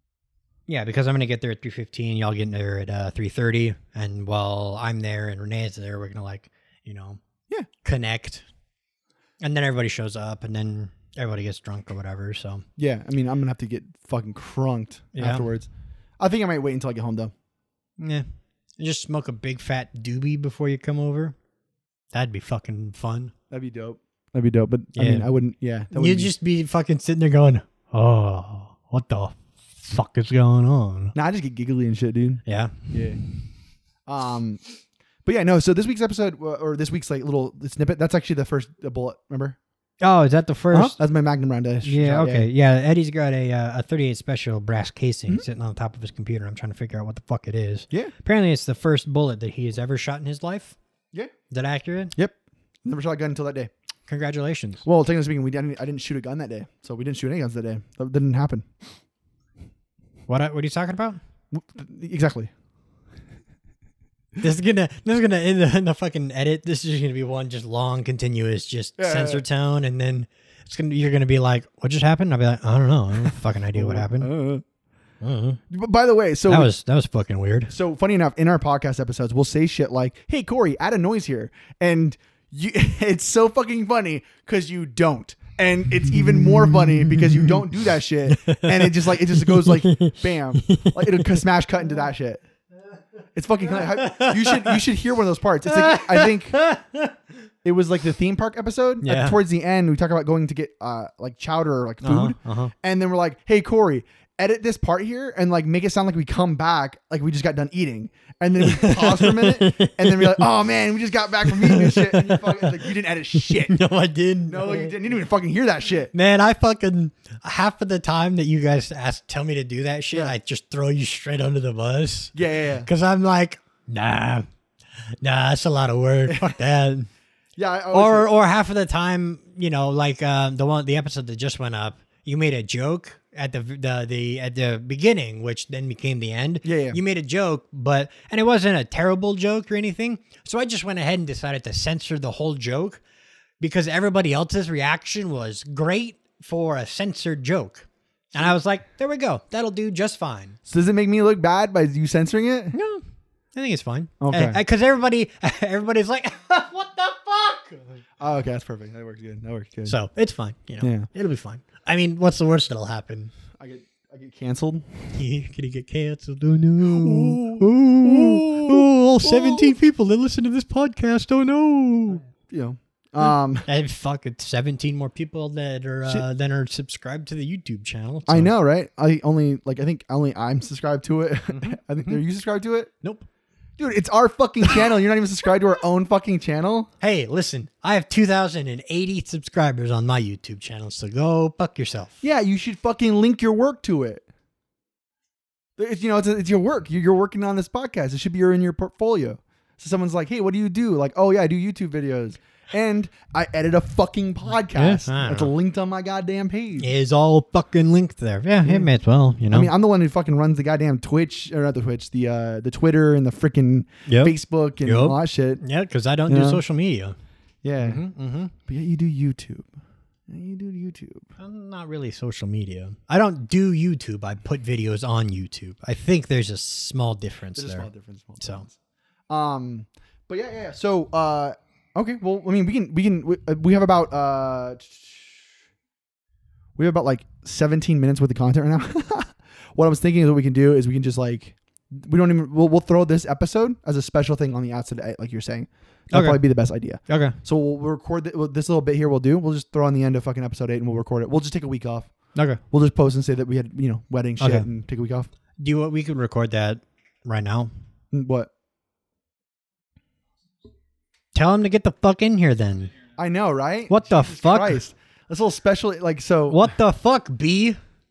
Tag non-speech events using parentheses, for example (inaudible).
yeah, because I'm gonna get there at three fifteen. Y'all getting there at uh, three thirty, and while I'm there and Renee's there, we're gonna like, you know, Yeah. connect, and then everybody shows up, and then everybody gets drunk or whatever. So Yeah, I mean, I'm gonna have to get fucking crunked Yeah. afterwards. I think I might wait until I get home though. yeah, And just smoke a big fat doobie before you come over. That'd be fucking fun. That'd be dope. That'd be dope. But I Yeah. mean, I wouldn't. Yeah, that You'd wouldn't be- just be fucking sitting there going, "Oh, what the fuck is going on?" Nah, I just get giggly and shit, dude. Yeah, Yeah. Um, but yeah, no. So this week's episode uh, or this week's like little snippet. That's actually the first uh, bullet. Remember? Oh, is that the 1st Uh-huh. That's my magnum round. I sh- Yeah, shot, okay. Yeah, Eddie's got a uh, a 38 special brass casing Mm-hmm. sitting on top of his computer. I'm trying to figure out what the fuck it is. Yeah. Apparently, it's the first bullet that he has ever shot in his life. Yeah. Is that accurate? Yep. Never shot a gun until that day. Congratulations. Well, technically speaking, we didn't. I didn't shoot a gun that day, so we didn't shoot any guns that day. That didn't happen. What are- what are you talking (laughs) about? Exactly. This is gonna this is gonna in the, in the fucking edit. This is gonna be one just long, continuous, just Yeah. sensor tone, and then it's gonna you're gonna be like, "What just happened?" I'll be like, "I don't know. I have no fucking idea (laughs) what happened." Uh, Uh-huh. but by the way, so That was that was fucking weird. (laughs) So funny enough, in our podcast episodes, we'll say shit like, "Hey Corey, add a noise here," and you, (laughs) it's so fucking funny because you don't, and it's even more funny because you don't do that shit, and it just like it just goes like, bam, like it'll c- smash cut into that shit. It's fucking. hilarious. You should you should hear one of those parts. It's like I think it was like the theme park episode. Like, Yeah. towards the end, we talk about going to get uh like chowder or like food, Uh-huh, uh-huh. and then we're like, "Hey Corey, edit this part here and like make it sound like we come back like we just got done eating and then we pause for a minute and then we're like oh man we just got back from eating this shit and you, fucking, like, you didn't edit shit (laughs) no, I didn't. no you didn't you didn't even fucking hear that shit Man, I fucking half of the time that you guys ask tell me to do that shit, I just throw you straight under the bus yeah yeah yeah, because I'm like, nah, nah, that's a lot of work. Fuck that. yeah I always- or or half of the time, you know, like um, the one the episode that just went up, you made a joke at the the, the at the beginning, which then became the end. Yeah, yeah. You made a joke, but and it wasn't a terrible joke or anything. So I just went ahead and decided to censor the whole joke because everybody else's reaction was great for a censored joke. And I was like, there we go. That'll do just fine. so does it make me look bad by you censoring it No, I think it's fine. Okay. Because Eh, everybody, (laughs) everybody's like, (laughs) what the fuck? oh okay that's perfect that works good that works good So it's fine. You know, Yeah. it'll be fine. I mean, what's the worst that'll happen? I get I get canceled You're gonna get canceled. Oh no! Ooh, ooh, all seventeen people that listen to this podcast. Oh no! you know um And fuck, it's seventeen more people that are uh, than are subscribed to the YouTube channel. I so- know, right? I only like I think only I'm subscribed to it. Mm-hmm. (laughs) I think are you subscribed to it? Nope. Dude, it's our fucking channel. You're not even subscribed to our own fucking channel. Hey, listen, I have two thousand and eighty subscribers on my YouTube channel, so go fuck yourself. Yeah, you should fucking link your work to it. It's, you know, it's, it's your work. You're, you're working on this podcast. It should be your, in your portfolio. So someone's like, "Hey, what do you do?" Like, "Oh yeah, I do YouTube videos, and I edit a fucking podcast. Yeah, I That's know. linked on my goddamn page." Is all fucking linked there. Yeah, it may as well. You know. I mean, I'm the one who fucking runs the goddamn Twitch or not the Twitch, the uh, the Twitter and the freaking Yep. Facebook and Yep. all that shit. yeah, because I don't do Yeah. social media. Yeah. Mm-hmm. But yet you do YouTube. And you do YouTube. I'm not really social media. I don't do YouTube. I put videos on YouTube. I think there's a small difference there. difference. Small So- difference. um, but yeah, yeah, yeah. So, uh, okay. Well, I mean, we can, we can, we, uh, we have about, uh, we have about like 17 minutes worth of content right now. (laughs) what I was thinking is what we can do is we can just like, we don't even, we'll, we'll throw this episode as a special thing on the outside, eh, like you're saying. That'll Okay. probably be the best idea. Okay. So we'll we'll record th- well, this little bit here. We'll do. We'll just throw on the end of fucking episode eight, and we'll record it. We'll just take a week off. Okay. We'll just post and say that we had, you know, wedding shit Okay. and take a week off. Do you what we could record that right now? Mm, What? Tell him to get the fuck in here then. I know, right? What the fuck? Christ. This little special, like, so. What, What the fuck, B?